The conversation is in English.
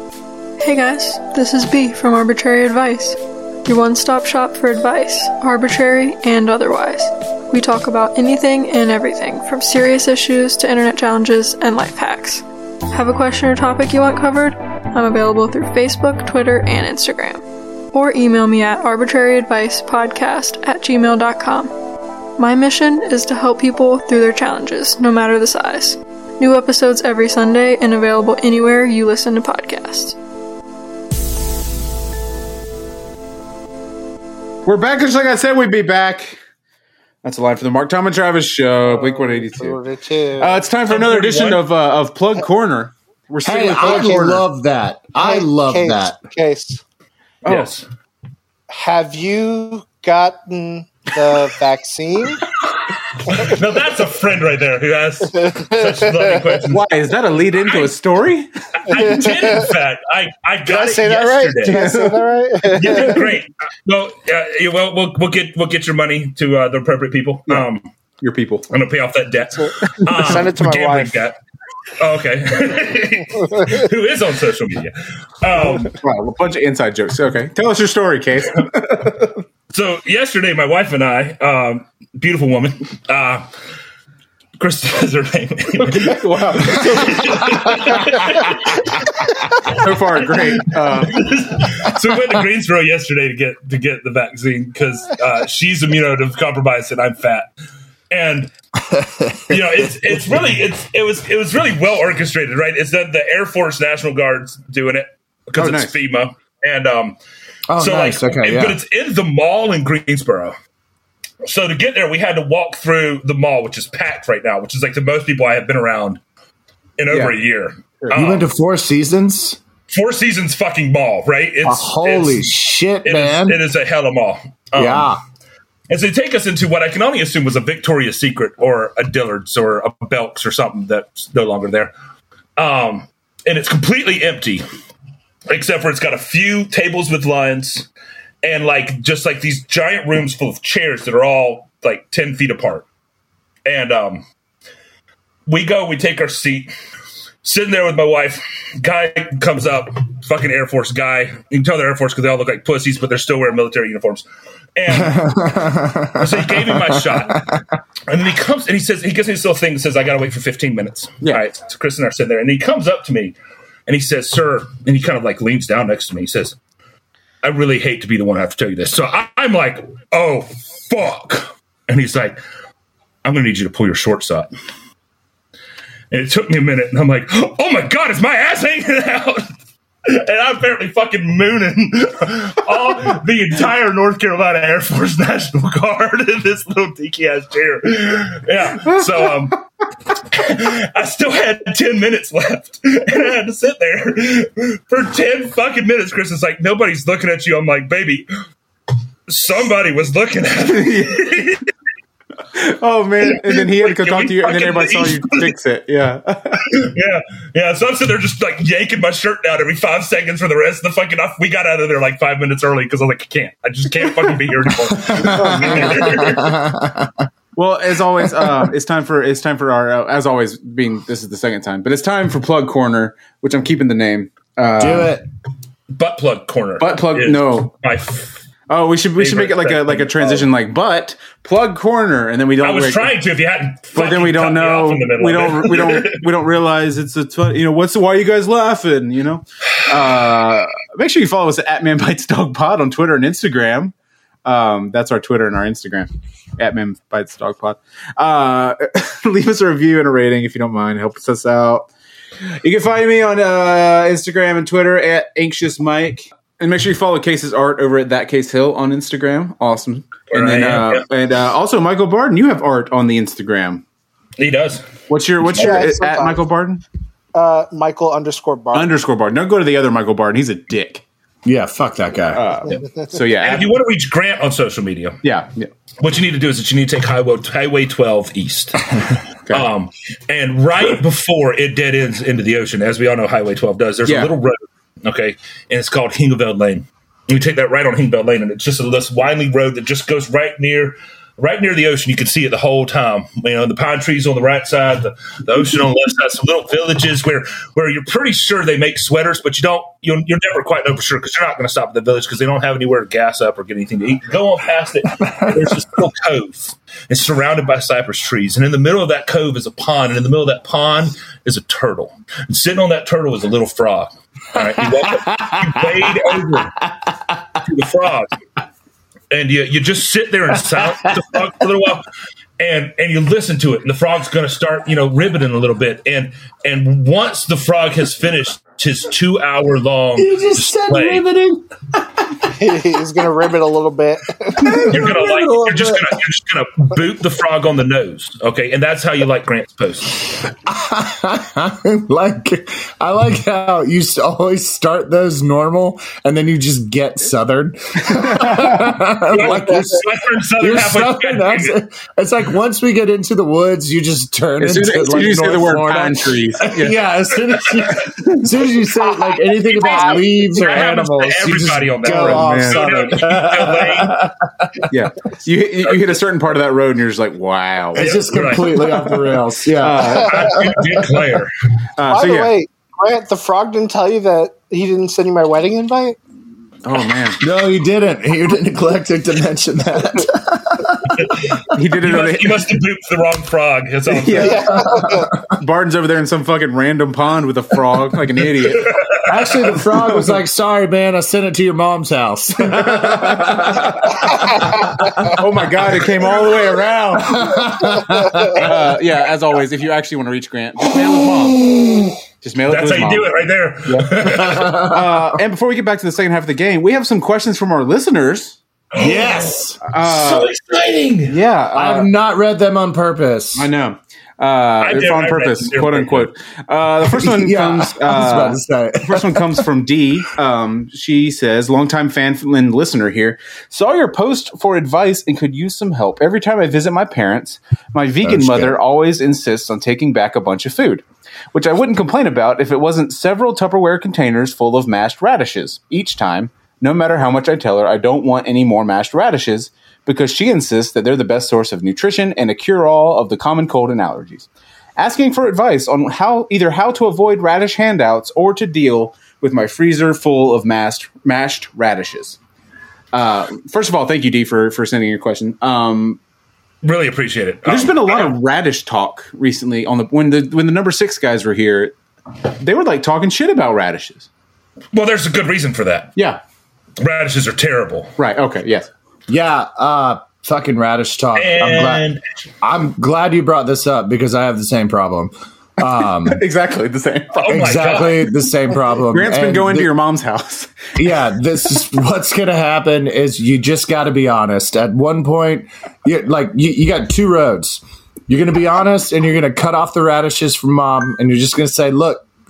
Hey guys, this is B from Arbitrary Advice, your one stop shop for advice, arbitrary and otherwise. We talk about anything and everything, from serious issues to internet challenges and life hacks. Have a question or topic you want covered? I'm available through Facebook, Twitter, and Instagram. Or email me at arbitraryadvicepodcast at gmail.com. My mission is to help people through their challenges, no matter the size. New episodes every Sunday and available anywhere you listen to podcasts. We're back, just like I said, we'd be back. That's a line for the Mark Tom and Travis show, Blink One Eighty Two. Order two. Uh, it's time for another edition of uh, of Plug Corner. We're sticking Hey, with I Plug Corner. love that. I Hey, love Case, that. Case, Oh. Yes. have you gotten the vaccine? Now that's a friend right there who asks such loving questions. Why is that a lead into a story? I did, in fact. I, I got Did I it say that right? yesterday. Did I say that right? You did great. Well, uh, yeah, well, we'll we'll get we'll get your money to uh, the appropriate people. Um, Your people. I'm gonna pay off that debt. Um, Send it to my gambling wife. Debt. Oh, okay. Who is on social media? Um, Wow, a bunch of inside jokes. Okay, tell us your story, Case. so yesterday, my wife and I, um, beautiful woman, uh, Krista is her name. wow. so far, great. Uh, so we went to Greensboro yesterday to get to get the vaccine because uh, she's immunocompromised and I'm fat. And you know, it's it's really it's it was it was really well orchestrated, right? It's that the Air Force National Guard's doing it because Oh, nice. it's FEMA, and um, Oh, so nice. like, okay, it- yeah. but it's in the mall in Greensboro. So to get there, we had to walk through the mall, which is packed right now, which is like the most people I have been around in over Yeah. a year. you Um, went to Four Seasons. Four Seasons fucking mall, right? It's Ah, Holy it's- shit, it is- man! it is a hell of a mall. Um, yeah, And so they take us into what I can only assume was a Victoria's Secret or a Dillard's or a Belk's or something that's no longer there. Um, and it's completely empty, except for it's got a few tables with lines and like just like these giant rooms full of chairs that are all like 10 feet apart. And um, we go, we take our seat, sitting there with my wife. Guy comes up, fucking Air Force guy. You can tell they're Air Force because they all look like pussies, but they're still wearing military uniforms. And so he gave me my shot. And then he comes and he says, he gives me this little thing that says, I got to wait for 15 minutes. Yeah. All right. So Chris and I are sitting there. And he comes up to me and he says, Sir, and he kind of like leans down next to me. He says, I really hate to be the one to have to tell you this. So I, I'm like, Oh, fuck. And he's like, I'm going to need you to pull your shorts up. And it took me a minute, and I'm like, oh my god, is my ass hanging out? And I'm apparently fucking mooning all the entire North Carolina Air Force National Guard in this little dinky ass chair. Yeah. So um I still had 10 minutes left. And I had to sit there for 10 fucking minutes. Chris is like, nobody's looking at you. I'm like, baby, somebody was looking at me. oh man! And then he had to come Can talk we to you, and then everybody fucking saw you leave? fix it. Yeah. Yeah, yeah. So I'm sitting there just like yanking my shirt down every five seconds for the rest of the fucking. We got out of there like five minutes early because I'm like, I can't. I just can't fucking be here anymore. Well, as always, uh, it's time for it's time for our uh, as always being this is the second time, but it's time for plug corner, which I'm keeping the name. Uh, um, do it. butt plug corner. Butt plug- is no. My f- Oh, we should we should make it like a like a transition, like but plug corner, and then we don't. Oh. I was we're- trying to. If you hadn't, but then fucking we cut don't me off know. in the middle We of don't. it. We don't. We don't realize it's a. Tw- you know what's why are you guys laughing? You know, uh, make sure you follow us at Man Bites Dog Pod on Twitter and Instagram. Um, that's our Twitter and our Instagram at Man Bites Dog Pod. Uh, leave us a review and a rating if you don't mind. Helps us out. You can find me on uh, Instagram and Twitter at Anxious Mike. And make sure you follow Case's art over at That Case Hill on Instagram. Awesome. and Where then, I am, uh, and uh, also Michael Barden, you have art on the Instagram. He does. What's your what's Yeah, your sometimes. at Michael Barden Uh, Michael underscore bar. underscore Barden? Don't go to the other Michael Barden. He's a dick. Yeah, fuck that guy. uh, So yeah, And if you want to reach Grant on social media, yeah, yeah. what you need to do is that you need to take highway highway 12 east um, and right before it dead ends into the ocean as we all know highway 12 does there's Yeah. a little road okay and it's called hingeveld lane you take that right on hingeveld lane and it's just a this winding road that just goes right near right near the ocean you can see it the whole time you know the pine trees on the right side the, the ocean on the left side some little villages where where you're pretty sure they make sweaters but you don't you'll, you'll never quite know for sure because you're not going to stop at the village because they don't have anywhere to gas up or get anything to eat go on past it and there's this little cove it's surrounded by cypress trees and in the middle of that cove is a pond and in the middle of that pond is a turtle and sitting on that turtle is a little frog all right you, walk up, you wade over to the frog and you, you just sit there and silence the frog for a little while and and you listen to it and the frog's going to start you know ribbiting a little bit and and once the frog has finished his two hour long display, He's gonna rib it a little bit. you're gonna like you're just gonna you're just gonna boot the frog on the nose okay and that's how you like grant's post like I like how you s- always start those normal and then you just get southern. like Your you're, southern, southern you're half of- southern. accent. It's like once we get into the woods, you just turn As soon as, into as, soon like as you say the North word Florida. pine trees, Yeah. yeah. as soon as, you, as soon as you say like anything about leaves or That happens to animals, you just everybody on that go road, off man. So now southern. you LA, yeah. You, hit- you hit a certain part of that road and you're just like, wow. Uh, It's just Right. Uh, completely off the rails. Yeah, I do declare. Uh, By so the yeah. way, Grant, the frog didn't tell you that he didn't send you my wedding invite. Oh man, no, he didn't. He didn't neglect to mention that. he did it. You on must, you the- must have booted the wrong frog. That's all I'm saying. Yeah. Barton's over there in some fucking random pond with a frog, like an idiot. Actually, the frog was like, "Sorry, man, I sent it to your mom's house." Oh my god, it came all the way around. Uh, yeah, as always, if you actually want to reach Grant, just mail his mom. Just mail it That's to how his you mom. do it right there. Uh, and before we get back to the second half of the game, we have some questions from our listeners. yes, Uh, so exciting. yeah, uh, I've not read them on purpose. I know. Uh, it's did- on I read purpose, them, they're quote unquote. Uh, the first one yeah, comes. I was about Uh, to say. the first one comes from D. Um, she says, "Longtime fan and listener here. Saw your post for advice and could use some help. Every time I visit my parents, my vegan shit. mother always insists on taking back a bunch of food, which I wouldn't complain about if it wasn't several Tupperware containers full of mashed radishes each time. No matter how much I tell her, I don't want any more mashed radishes." Because she insists that they're the best source of nutrition and a cure all of the common cold and allergies asking for advice on how either how to avoid radish handouts or to deal with my freezer full of mashed mashed radishes. Uh, first of all, thank you, D, for for sending your question. Um, Really appreciate it. there's Um, been a lot of radish talk recently on the when the when the number six guys were here, they were like talking shit about radishes. Well, there's a good reason for that. Yeah, Radishes are terrible. right. Okay, yes. Yeah, uh, fucking radish talk. I'm glad. And I'm glad you brought this up because I have the same problem. Um, Exactly the same. oh my exactly the same problem. Grant's been And going the- to your mom's house. yeah this is what's gonna happen is you just gotta be honest at one point you like you, you got two roads you're gonna be honest and you're gonna cut off the radishes from mom and you're just gonna say look